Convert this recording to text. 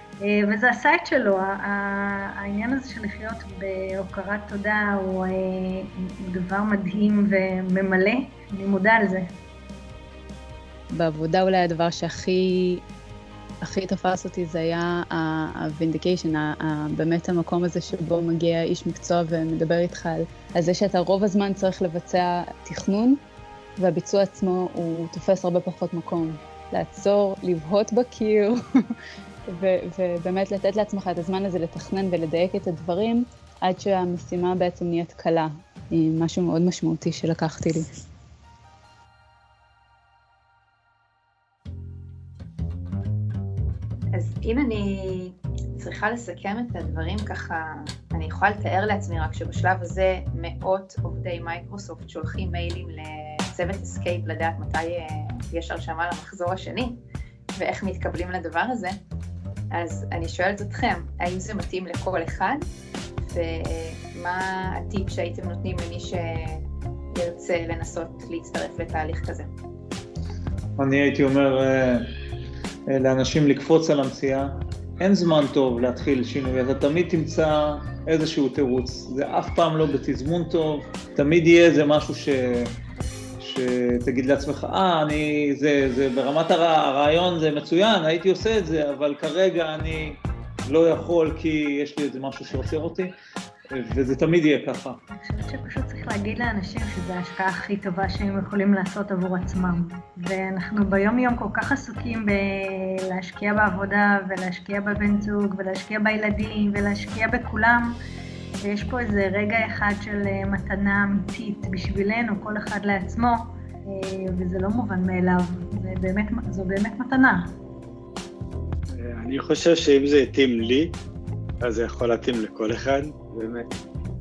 אה, וזה את שלו, העניין הזה של לחיות בהוקרת תודה הוא דבר מדהים וממלא, אני מודה על זה. בעבודה אולי הדבר שהכי הכי תפס אותי זה היה הווינדיקיישן, באמת המקום הזה שבו מגיע איש מקצוע ומדבר איתך על, על זה שאתה רוב הזמן צריך לבצע תכנון, והביצוע עצמו הוא תופס הרבה פחות מקום. לעצור, לבהות בקיר, ו- ובאמת לתת לעצמך את הזמן הזה לתכנן ולדייק את הדברים, עד שהמשימה בעצם נהיית קלה. משהו מאוד משמעותי שלקחתי לי. אז אם אני צריכה לסכם את הדברים ככה, אני יכולה לתאר לעצמי רק שבשלב הזה מאות עובדי מייקרוסופט שולחים מיילים לצוות אסקייפ לדעת מתי אה, יש הרשמה למחזור השני ואיך מתקבלים לדבר הזה. אז אני שואלת אתכם, האם זה מתאים לכל אחד? ומה הטיפ שהייתם נותנים למי שירצה לנסות להצטרף לתהליך כזה? אני הייתי אומר אה, אה, לאנשים לקפוץ על המציאה. אין זמן טוב להתחיל שינוי, אתה תמיד תמצא איזשהו תירוץ. זה אף פעם לא בתזמון טוב, תמיד יהיה איזה משהו ש... שתגיד לעצמך, אה, אני, זה, זה ברמת הר... הרעיון זה מצוין, הייתי עושה את זה, אבל כרגע אני לא יכול כי יש לי איזה משהו שעוצר אותי, וזה תמיד יהיה ככה. אני חושבת שפשוט צריך להגיד לאנשים שזו ההשקעה הכי טובה שהם יכולים לעשות עבור עצמם. ואנחנו ביום יום כל כך עסוקים בלהשקיע בעבודה, ולהשקיע בבן זוג, ולהשקיע בילדים, ולהשקיע בכולם. ויש פה איזה רגע אחד של אה, מתנה אמיתית בשבילנו, כל אחד לעצמו, אה, וזה לא מובן מאליו, זה באמת, זו באמת מתנה. אני חושב שאם זה יתאים לי, אז זה יכול להתאים לכל אחד, באמת.